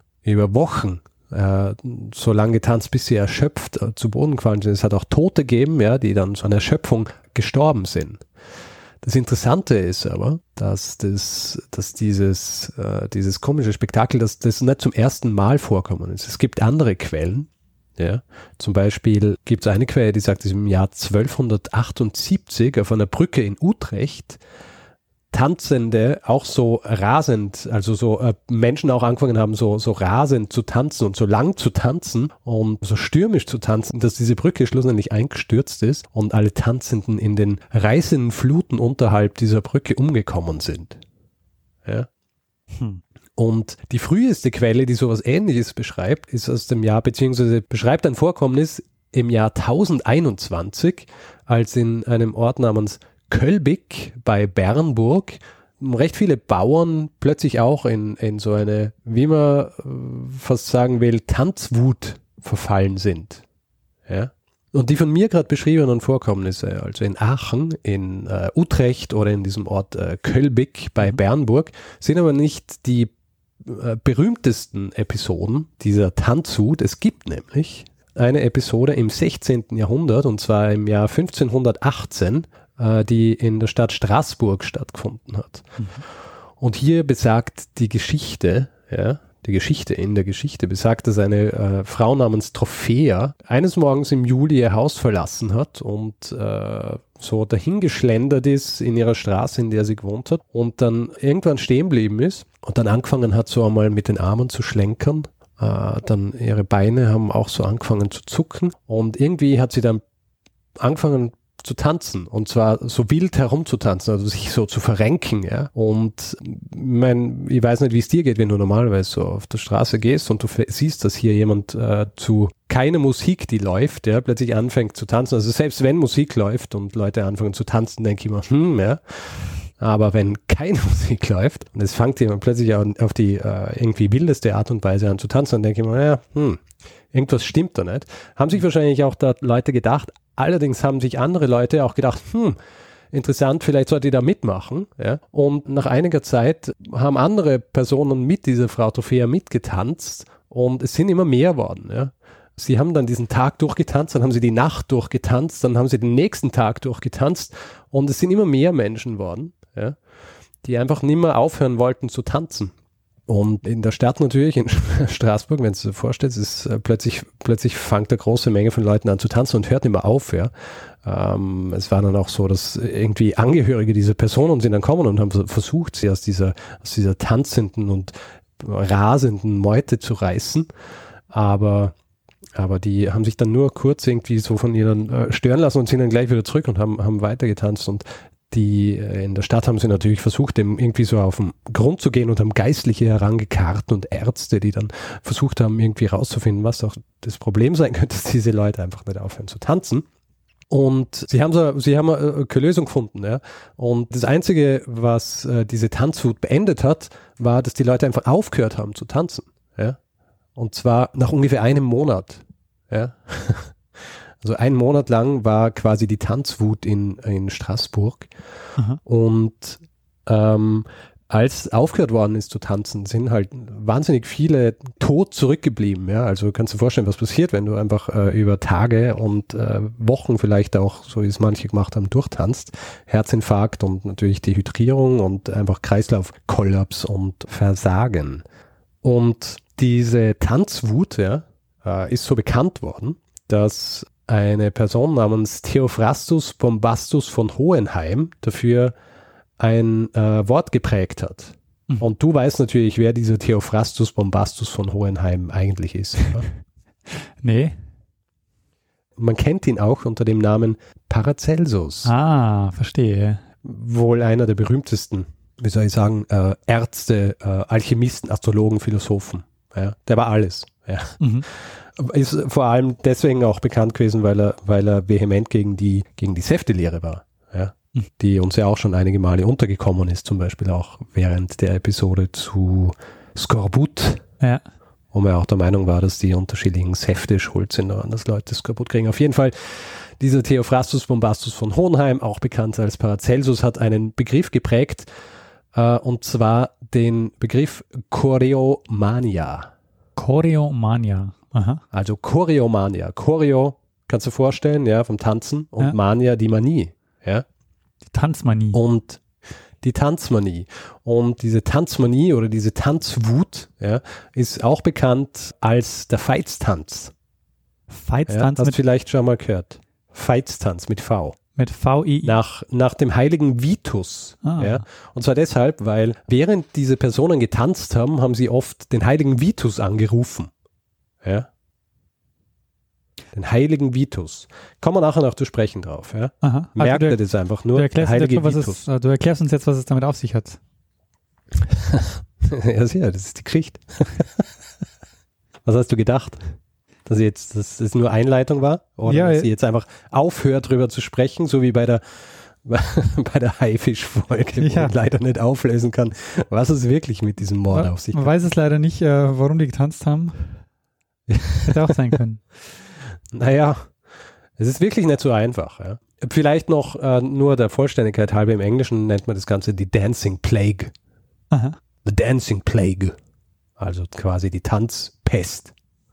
über Wochen äh, so lange getanzt, bis sie erschöpft äh, zu Boden gefallen sind. Es hat auch Tote gegeben, ja, die dann so an Erschöpfung gestorben sind. Das Interessante ist aber, dass, das, dass dieses, äh, dieses komische Spektakel, dass das nicht zum ersten Mal vorkommen ist. Es gibt andere Quellen. Ja. Zum Beispiel gibt es eine Quelle, die sagt, dass im Jahr 1278 auf einer Brücke in Utrecht Tanzende auch so rasend, also so äh, Menschen auch angefangen haben, so, so rasend zu tanzen und so lang zu tanzen und so stürmisch zu tanzen, dass diese Brücke schlussendlich eingestürzt ist und alle Tanzenden in den reißenden Fluten unterhalb dieser Brücke umgekommen sind. Ja. Hm. Und die früheste Quelle, die sowas ähnliches beschreibt, ist aus dem Jahr, beziehungsweise beschreibt ein Vorkommnis im Jahr 1021, als in einem Ort namens Kölbig bei Bernburg recht viele Bauern plötzlich auch in, in so eine, wie man äh, fast sagen will, Tanzwut verfallen sind. Ja? Und die von mir gerade beschriebenen Vorkommnisse, also in Aachen, in äh, Utrecht oder in diesem Ort äh, Kölbig bei mhm. Bernburg, sind aber nicht die äh, berühmtesten Episoden dieser Tanzwut. Es gibt nämlich eine Episode im 16. Jahrhundert, und zwar im Jahr 1518, äh, die in der Stadt Straßburg stattgefunden hat. Mhm. Und hier besagt die Geschichte, ja, die Geschichte in der Geschichte besagt, dass eine äh, Frau namens Trophäa eines Morgens im Juli ihr Haus verlassen hat und äh, so dahingeschlendert ist in ihrer Straße, in der sie gewohnt hat und dann irgendwann stehen geblieben ist und dann angefangen hat, so einmal mit den Armen zu schlenkern. Äh, dann ihre Beine haben auch so angefangen zu zucken und irgendwie hat sie dann angefangen zu tanzen und zwar so wild herumzutanzen, also sich so zu verrenken, ja. Und mein, ich weiß nicht, wie es dir geht, wenn du normalerweise so auf der Straße gehst und du siehst, dass hier jemand äh, zu keine Musik, die läuft, ja, plötzlich anfängt zu tanzen. Also selbst wenn Musik läuft und Leute anfangen zu tanzen, denke ich immer, hm, ja. Aber wenn keine Musik läuft und es fängt jemand plötzlich auf die äh, irgendwie wildeste Art und Weise an zu tanzen, dann denke ich mir, ja, hm, irgendwas stimmt da nicht. Haben sich wahrscheinlich auch da Leute gedacht, Allerdings haben sich andere Leute auch gedacht, hm, interessant, vielleicht sollte ich da mitmachen. Ja? Und nach einiger Zeit haben andere Personen mit dieser Frau Trophäa mitgetanzt und es sind immer mehr worden. Ja? Sie haben dann diesen Tag durchgetanzt, dann haben sie die Nacht durchgetanzt, dann haben sie den nächsten Tag durchgetanzt und es sind immer mehr Menschen worden, ja? die einfach nicht mehr aufhören wollten zu tanzen. Und in der Stadt natürlich, in Straßburg, wenn du dir vorstellst, ist äh, plötzlich, plötzlich fängt eine große Menge von Leuten an zu tanzen und hört nicht mehr auf, ja. Ähm, es war dann auch so, dass irgendwie Angehörige dieser Personen sind dann kommen und haben versucht, sie aus dieser, aus dieser tanzenden und rasenden Meute zu reißen. Aber aber die haben sich dann nur kurz irgendwie so von ihnen äh, stören lassen und sind dann gleich wieder zurück und haben, haben weiter getanzt. Und die äh, in der Stadt haben sie natürlich versucht, dem irgendwie so auf den Grund zu gehen und haben Geistliche herangekarrt und Ärzte, die dann versucht haben, irgendwie rauszufinden, was auch das Problem sein könnte, dass diese Leute einfach nicht aufhören zu tanzen. Und sie haben so, sie haben äh, keine Lösung gefunden, ja. Und das Einzige, was äh, diese Tanzwut beendet hat, war, dass die Leute einfach aufgehört haben zu tanzen, ja. Und zwar nach ungefähr einem Monat, ja. Also einen Monat lang war quasi die Tanzwut in, in Straßburg. Aha. Und ähm, als aufgehört worden ist zu tanzen, sind halt wahnsinnig viele tot zurückgeblieben. Ja? Also kannst du dir vorstellen, was passiert, wenn du einfach äh, über Tage und äh, Wochen vielleicht auch, so wie es manche gemacht haben, durchtanzt. Herzinfarkt und natürlich Dehydrierung und einfach Kreislaufkollaps und Versagen. Und Diese Tanzwut ja, äh, ist so bekannt worden, dass eine Person namens Theophrastus Bombastus von Hohenheim dafür ein äh, Wort geprägt hat. Mhm. Und du weißt natürlich, wer dieser Theophrastus Bombastus von Hohenheim eigentlich ist. nee. Man kennt ihn auch unter dem Namen Paracelsus. Ah, verstehe. Wohl einer der berühmtesten, wie soll ich sagen, äh, Ärzte, äh, Alchemisten, Astrologen, Philosophen. Ja, der war alles. Ja. Mhm. Ist vor allem deswegen auch bekannt gewesen, weil er, weil er vehement gegen die, gegen die Säftelehre war. Ja die uns ja auch schon einige Male untergekommen ist, zum Beispiel auch während der Episode zu Skorbut. Ja. Wo man ja auch der Meinung war, dass die unterschiedlichen Säfte schuld sind daran, dass Leute Skorbut kriegen. Auf jeden Fall, dieser Theophrastus Bombastus von Hohenheim, auch bekannt als Paracelsus, hat einen Begriff geprägt, äh, und zwar den Begriff Choreomania. Choreomania. Aha. Also Choreomania. Choreo, kannst du vorstellen, ja, vom Tanzen und ja. Mania die Manie. Ja. Die Tanzmanie. Und die Tanzmanie. Und diese Tanzmanie oder diese Tanzwut ja, ist auch bekannt als der Feitstanz. Feitstanz? Ja, hast du vielleicht schon mal gehört. Feitstanz mit V. Mit V-I-I. Nach, nach dem heiligen Vitus. Ah. Ja. Und zwar deshalb, weil während diese Personen getanzt haben, haben sie oft den heiligen Vitus angerufen. Ja den heiligen Vitus. Kommen wir nachher noch zu sprechen drauf. Ja? Aha. Merkt also das einfach nur, du erklärst, heilige jetzt, Vitus. Es, du erklärst uns jetzt, was es damit auf sich hat. ja, sicher, das ist die Geschichte. was hast du gedacht? Dass jetzt, dass das nur Einleitung war? Oder ja, dass sie jetzt einfach aufhört, darüber zu sprechen, so wie bei der bei der Haifisch-Folge, ja. wo ich leider nicht auflösen kann, was es wirklich mit diesem Mord auf sich hat. Man weiß es leider nicht, äh, warum die getanzt haben. Hätte auch sein können. Naja, es ist wirklich nicht so einfach. Ja. Vielleicht noch äh, nur der Vollständigkeit halber im Englischen nennt man das Ganze die Dancing Plague. Aha. The Dancing Plague. Also quasi die Tanzpest.